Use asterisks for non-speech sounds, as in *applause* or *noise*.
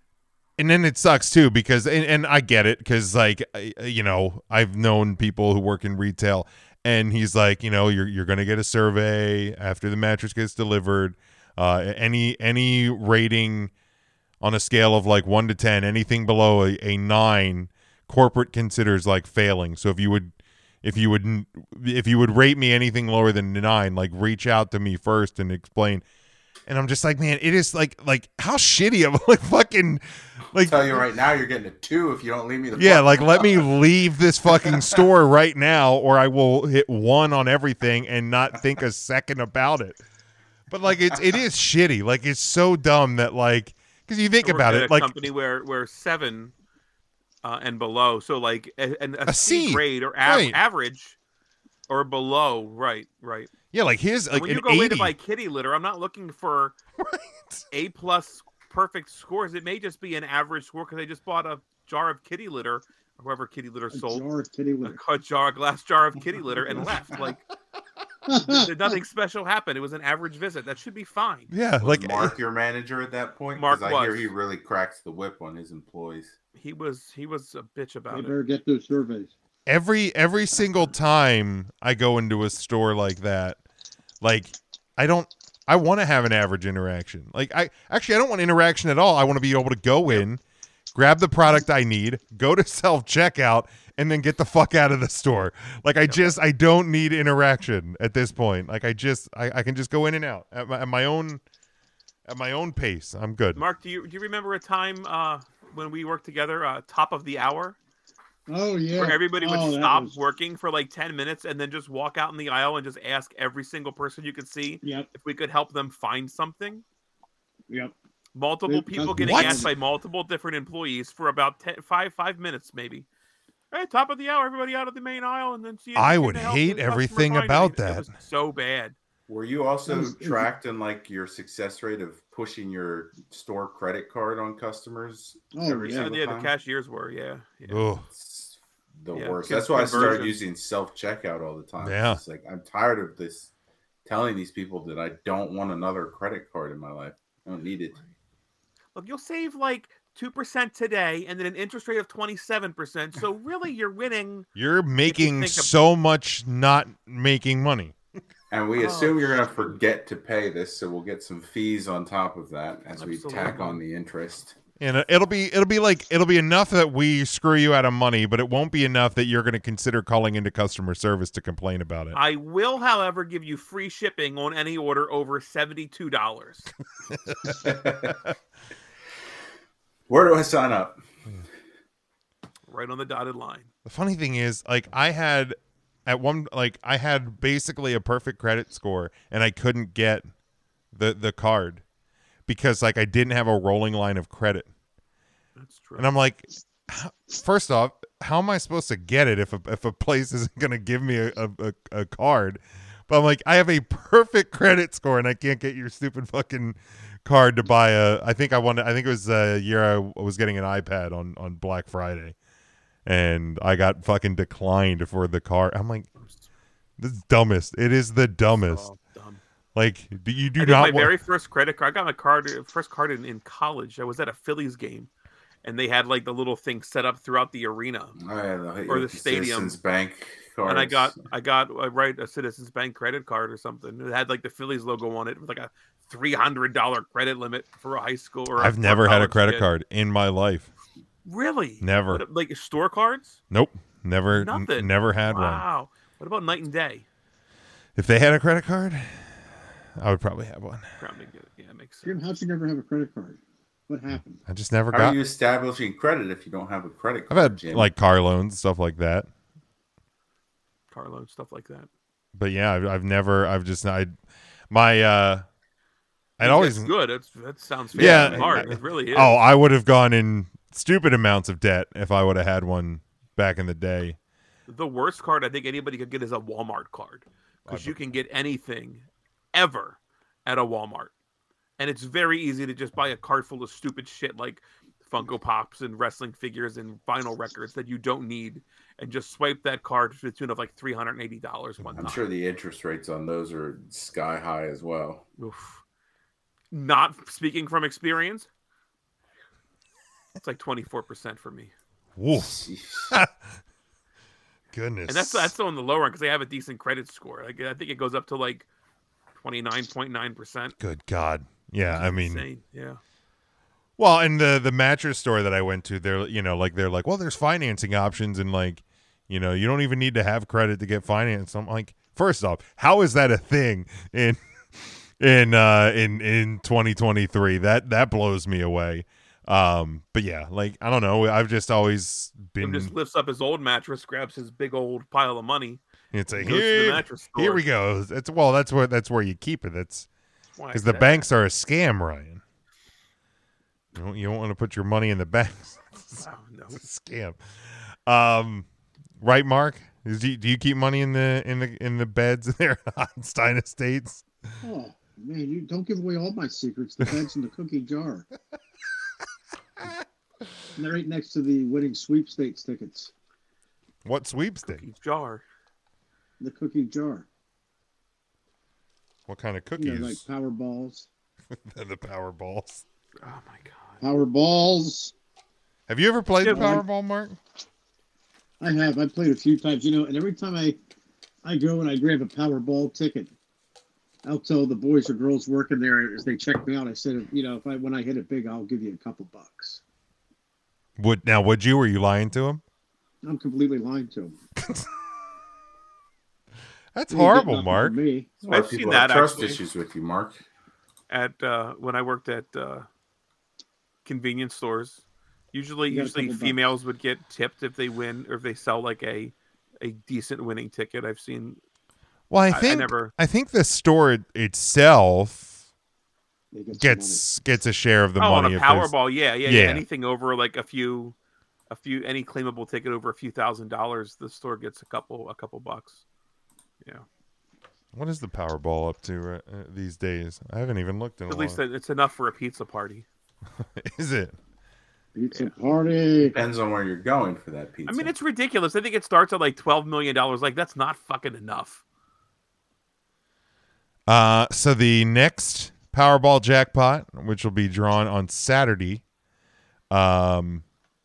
and then it sucks too because and, and I get it because like I- you know I've known people who work in retail and he's like you know you're you're gonna get a survey after the mattress gets delivered uh, any any rating on a scale of like one to ten anything below a, a nine corporate considers like failing so if you would if you would n- if you would rate me anything lower than a nine like reach out to me first and explain and I'm just like man it is like like how shitty of *laughs* a like fucking like tell you right now, you're getting a two if you don't leave me the. yeah, fuck like let me alone. leave this fucking store right now, or I will hit one on everything and not think a second about it. But like it's it is shitty. Like it's so dumb that like because you think I worked about at it, a like company where where seven uh, and below. So like a, an, a, A C C, grade or av- right. average or below. Right, right. yeah, like here's And like when an you go away to eighty. buy kitty litter, I'm not *laughs* looking for A plus perfect scores. It may just be an average score because I just bought a jar of kitty litter, or whoever kitty litter A sold. jar of kitty A litter. cu- jar, a glass jar of kitty litter, and left. Like *laughs* *laughs* Mm, there- nothing special happened. It was an average visit. That should be fine. yeah, Was like Mark, your manager at that point, Mark because I hear was. he really cracks the whip on his employees. He was he was a bitch about They it. better get those surveys. every every single time I go into a store like that, like I don't I want to have an average interaction. Like I actually I don't want interaction at all. I want to be able to go in, grab the product I need, go to *laughs* self checkout, and then get the fuck out of the store. Like I just I don't need interaction at this point. Like I just I, I can just go in and out at my, at my own at my own pace. I'm good. Mark, do you do you remember a time uh, when we worked together, uh, top of the hour, Oh yeah. where everybody would Oh, that stop was- working for like ten minutes and then just walk out in the aisle and just ask every single person you could see Yep. if we could help them find something? Yep. Multiple Dude, people that's getting What? asked by multiple different employees for about 10, five five minutes maybe. All right, top of the hour, everybody out of the main aisle, and then see. if I you can would help hate the customer everything find about anything. It that. was so bad. Were you also Is- is- tracked in like your success rate of pushing your store credit card on customers? Oh, every Yeah, Yeah, single yeah, the time? cashiers were. Yeah, yeah. Ugh. It's the Yeah, worst. con- That's why I started conversion. using self checkout all the time. Yeah. It's like I'm tired of this telling these people that I don't want another credit card in my life. I don't need it. look, you'll save like two percent today, and then an interest rate of twenty-seven percent. *laughs* So really, you're winning. You're making think ab- so much not making money. And we Oh, assume you're going to shoot. forget to pay this, so we'll get some fees on top of that as we tack Absolutely. on the interest. *laughs* And uh, it'll be it'll be like it'll be enough that we screw you out of money, but it won't be enough that you're going to consider calling into customer service to complain about it. I will, however, give you free shipping on any order over *laughs* seventy-two dollars. Where do I sign up? right on the dotted line. The funny thing is, like I had at one like I had basically a perfect credit score, and I couldn't get the the card because like I didn't have a rolling line of credit. That's true. And I'm like, "How- first off, how am I supposed to get it if a, if a place *laughs* isn't going to give me a, a, a, a card? But I'm like, I have a perfect credit score and I can't get your stupid fucking card to buy a. I think I wanted, I think it was a year I w- was getting an iPad on, on Black Friday and I got fucking declined for the card. I'm like, this is dumbest. It is the dumbest. Oh, dumb. Like, do you do I think not my wa- very first credit card. I got my card uh, first card in, in college. I was at a Phillies game, and they had like the little thing set up throughout the arena. Oh, yeah, they'll hit you Or with the stadium. Citizens Bank cards. And I got I got I write a Citizens Bank credit card or something. It had like the Phillies logo on it with like a three hundred dollar credit limit for a high school or a- I've for never had a college credit kid. card in my life. Really? Never. What, like store cards? Nope. Never, n- Nothing. never had one. wow. What about night and day? If they had a credit card, I would probably have one. Probably good. Yeah, it makes sense. Jim, how'd you never have a credit card? What *laughs* happened? I just never How got. are you establishing credit if you don't have a credit I've card? had Jim? like car loans, stuff like that. Car loan stuff like that. But yeah, I've, I've never. I've just. I, my. uh I'd That's always. good. That's, that sounds Yeah, yeah hard. I- it really is. Oh, I would have gone in stupid amounts of debt if I would have had one back in the day. the worst card I think anybody could get is a Walmart card because you can get anything ever at a Walmart, and it's very easy to just buy a cart full of stupid shit like Funko Pops and wrestling figures and vinyl records that you don't need, and just swipe that card to the tune of like three hundred and eighty dollars one I'm time. sure the interest rates on those are sky high as *laughs* well. Oof. Not speaking from experience. It's like twenty four percent for me, Woof. Goodness. and that's that's still on the lower end because they have a decent credit score. Like I think it goes up to like twenty nine point nine percent. good God. Yeah, I mean, yeah, well, and the the mattress store that I went to, they're you know like they're like, well, there's financing options, and like, you know, you don't even need to have credit to get financed. I'm like, first off, how is that a thing in in uh in in 2023? That that blows me away. Um, but yeah, like I don't know. I've just always Tim been. just lifts up his old mattress, grabs his big old pile of money, it's a goes to the here, mattress store. here we go. It's well, that's where that's where you keep it. That's Why because is the that? banks are a scam, Ryan. You don't, you don't want to put your money in the banks. Oh, *laughs* no. It's a scam. Um, right, Mark? Is, do, you, do you keep money in the in the in the beds *laughs* there at Einstein Estates? Oh man, you don't give away all my secrets. The bed's in the *laughs* cookie jar. And they're right next to the winning sweepstakes tickets. What sweepstakes? Cookie jar. The cookie jar. What kind of You cookies? know, like *laughs* power balls. the Powerballs. Oh my god. Power balls. Have you ever played the Yeah, Mark. Powerball, Mark? I have. I played a few times, you know, and every time I, I go and I grab a Powerball ticket, I'll tell the boys or girls working there as they check me out. I said, you know, if I when I hit it big, I'll give you a couple bucks. Would now? Would you? Were you lying to him? I'm completely lying to them. That's horrible, Mark. Me. That's why I've seen people have that, trust actually. issues with you, Mark. At uh, when I worked at uh, convenience stores, usually You got a usually couple bucks. females would get tipped if they win or if they sell like a a decent winning ticket. I've seen. Well, I I- I think I, never- think the store it- itself They get some gets gets a share of the oh, on money. a if there's- Powerball, yeah, yeah, yeah, Yeah. Anything over like a few, a few, any claimable ticket over a few thousand dollars, the store gets a couple, a couple bucks. What is the Powerball up to right, uh, these days? I haven't even looked in a At least while. it- it's enough for a pizza party. *laughs* is it? money. Pizza party. Depends on where you're going for that pizza. I mean, it's ridiculous. I think it starts at like twelve million dollars. Like that's not fucking enough. Uh, so the next Powerball jackpot, which will be drawn on Saturday, um,